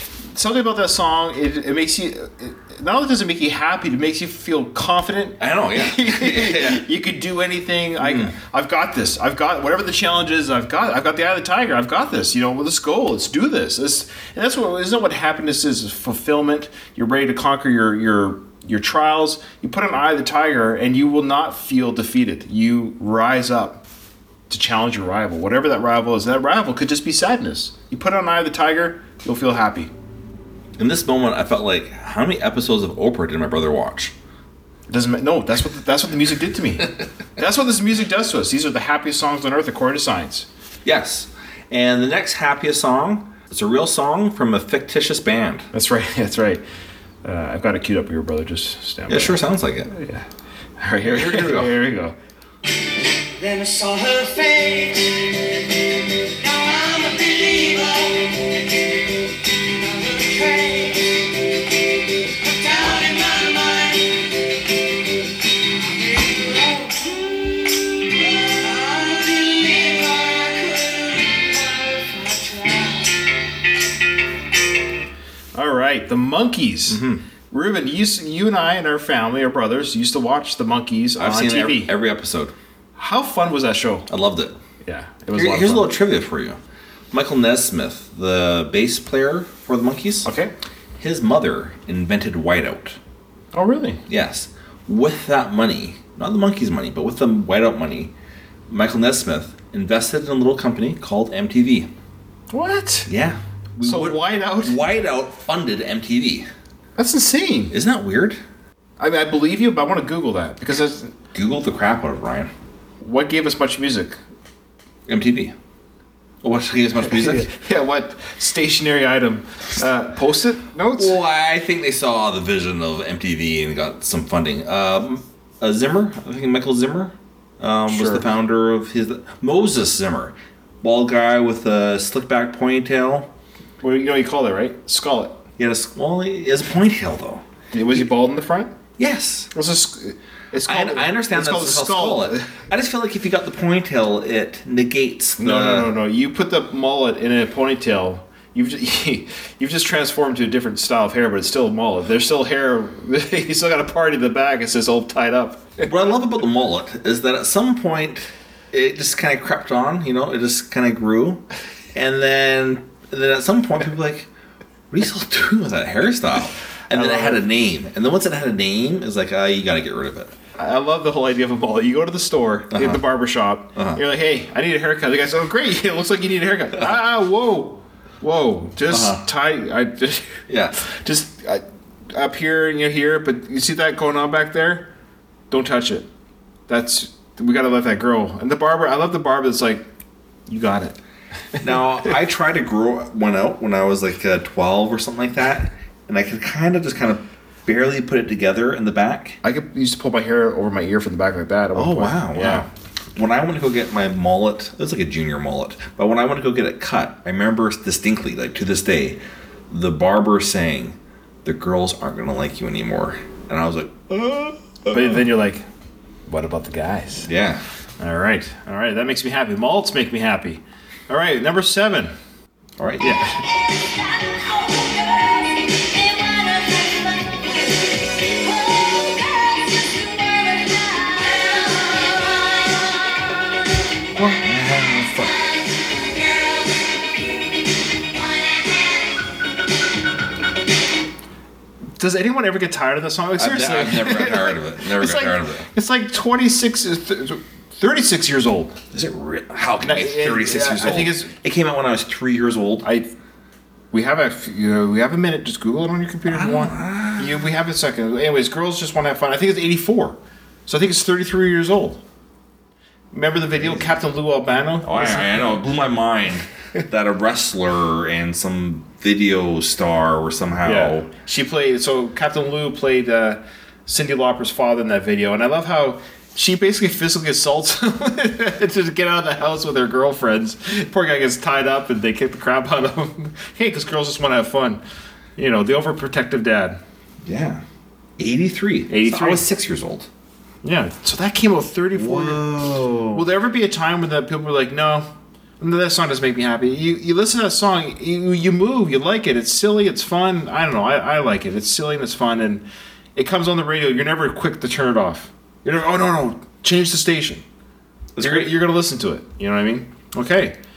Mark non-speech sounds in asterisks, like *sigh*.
*laughs* something about that song it, it makes you it, not only does it make you happy it makes you feel confident I don't know. *laughs* Yeah, *laughs* you could do anything I, i've got this i've got whatever the challenge is i've got i've got the eye of the tiger i've got this you know well, let's go let's do this this and that's what isn't that what happiness is, is fulfillment you're ready to conquer your your your trials you put an eye of the tiger and you will not feel defeated you rise up to challenge your rival. Whatever that rival is, that rival could just be sadness. You put on Eye of the Tiger, you'll feel happy. in this moment I felt like how many episodes of Oprah did my brother watch? It doesn't matter. No, that's what the, that's what the music did to me. that's what this music does to us. These are the happiest songs on earth, according to science. Yes, and the next happiest song it's a real song from a fictitious band. That's right. *laughs* That's right. Uh, I've got it queued up here, brother. Just stand by. It sure sounds like it. All right, here, Here we go. *laughs* Here we go. Then I saw her face. Now I'm a believer. Now I'm afraid. I'm down in my mind. I'm a believer. I could if I tried. All right, the monkeys. Mm-hmm. Ruben, you, s- you and I and our family, our brothers, used to watch the monkeys I've on seen TV. every, every episode. How fun was that show? I loved it. Yeah, it was. Here- a lot of here's a fun. little trivia for you. Michael Nesmith, the bass player for the Monkees, Okay. his mother invented whiteout. Oh, really? Yes. With that money, not the Monkees' money, but with the whiteout money, Michael Nesmith invested in a little company called MTV. What? Yeah. We So would- wide out. Whiteout funded MTV. That's insane. Isn't that weird? I mean, I believe you, but I want to Google that because that's Google the crap out of Ryan. what gave us much music. *laughs* MTV. What gave *laughs* us much music? yeah, what stationary item? Uh, Post-it notes. Well, I think they saw the vision of MTV and got some funding. Um, uh, Zimmer, I think Michael Zimmer um, was the founder of his Moses Zimmer, bald guy with a slick back ponytail. Well, you know what you call that, right? Skull it. He had a s- well, he has a ponytail though. Yeah, Was he bald in the front? Yes, What's a sk- it's I, called, I understand it's that's called a skull. skull. It. I just feel like if you got the ponytail, it negates. The, No, no, no, no. You put the mullet in a ponytail. You've just, *laughs* you've just transformed to a different style of hair, but it's still a mullet. There's still hair. *laughs* You still got a part in the back. It's just all "Oh, tied up. What I love about the mullet is that at some point it just kind of crept on, you know, it just kind of grew, and then and then at some point people were like, what are you still *laughs* doing with that hairstyle? And then it had a name, and then once it had a name, it's like, ah, you got to get rid of it. I love the whole idea of a mullet. You go to the store, you hit the barber shop. You're like, hey, I need a haircut. The guy says, oh, great. *laughs* It looks like you need a haircut. ah, whoa, whoa. Just tie. I *laughs* just. Yeah, just uh, up here and you're here, but you see that going on back there? Don't touch it. That's we gotta let that grow. And the barber, I love the barber that's like, you got it. Now, I tried to grow one out when I was like uh, 12 or something like that, and I could kind of just kind of barely put it together in the back. I could used to pull my hair over my ear from the back like that. at one Oh, point. wow, Yeah. wow. When I went to go get my mullet, it was like a junior mullet, but when I went to go get it cut, I remember distinctly, like to this day, the barber saying, The girls aren't going to like you anymore. And I was like, But then you're like, what about the guys? Yeah. All right, all right, that makes me happy. Malts make me happy. All right, number seven. All right. Yeah. Does anyone ever get tired of this song? Like, I've, seriously, I've never got tired of it. Never it's got tired like of it. it's like 26, is th- 36 years old. Is it real? How can No, I be it- 36 yeah, years I old? think it's- it came out when I was three years old. I we have a f- you know, we have a minute. Just Google it on your computer if you want. You, we have a second. Anyways, girls just want to have fun. I think it's eighty four, so I think it's thirty three years old. Remember the video Captain Lou Albano? Oh, I, I know. It blew my *laughs* mind that a wrestler and some video star were somehow. Yeah. She played so Captain Lou played uh, Cindy Lauper's father in that video, and I love how she basically physically assaults *laughs* him to get out of the house with her girlfriends. Poor guy gets tied up and they kick the crap out of him. *laughs* hey, because girls just want to have fun. You know, the overprotective dad. Yeah. 83. So 83. I was six years old. Yeah, so that came out 34 years. Will there ever be a time when that people were like, no, no, that song doesn't make me happy? You you listen to that song, you, you move, you like it, it's silly, it's fun. I don't know, I, I like it. It's silly and it's fun, and it comes on the radio. You're never quick to turn it off. You're never, oh, no, no, change the station. You're, you're going to listen to it. You know what I mean? Okay.